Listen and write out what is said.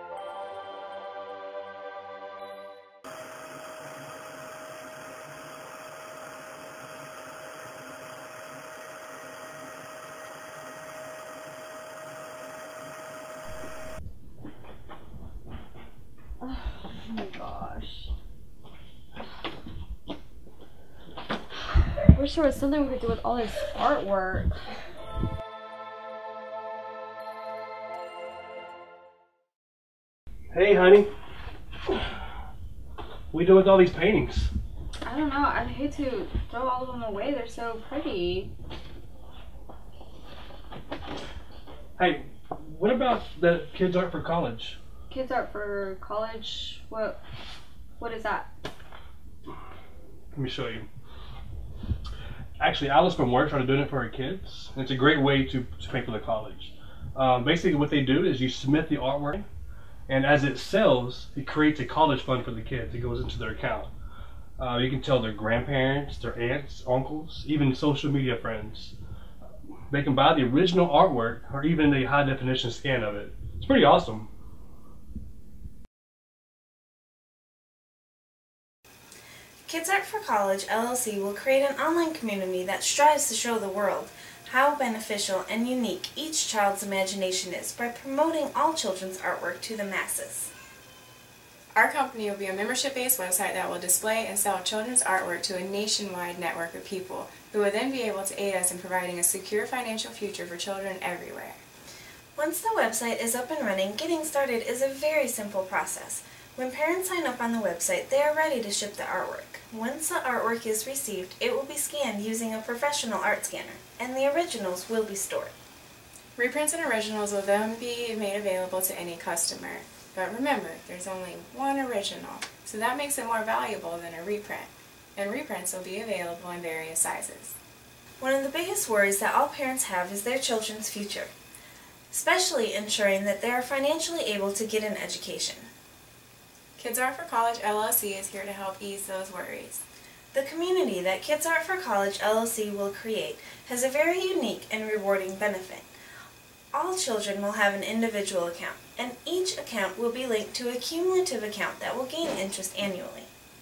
Gosh. Wish there was something we could do with all this artwork. Hey, honey. We doing with all these paintings? I don't know. I'd hate to throw all of them away. They're so pretty. Hey, what about the kids art for college? Kids art for college. What? What is that? Let me show you. Actually, Alice from work started doing it for her kids. It's a great way to, to pay for the college. Um, basically, what they do is you submit the artwork, and as it sells, it creates a college fund for the kids. It goes into their account. Uh, you can tell their grandparents, their aunts, uncles, even social media friends. They can buy the original artwork or even a high definition scan of it. It's pretty awesome. Kids Art for College, LLC will create an online community that strives to show the world how beneficial and unique each child's imagination is by promoting all children's artwork to the masses. Our company will be a membership-based website that will display and sell children's artwork to a nationwide network of people who will then be able to aid us in providing a secure financial future for children everywhere. Once the website is up and running, getting started is a very simple process. When parents sign up on the website, they are ready to ship the artwork. Once the artwork is received, it will be scanned using a professional art scanner, and the originals will be stored. Reprints and originals will then be made available to any customer. But remember, there's only one original, so that makes it more valuable than a reprint. And reprints will be available in various sizes. One of the biggest worries that all parents have is their children's future, especially ensuring that they are financially able to get an education. Kids Art for College LLC is here to help ease those worries. The community that Kids Art for College LLC will create has a very unique and rewarding benefit. All children will have an individual account, and each account will be linked to a cumulative account that will gain interest annually.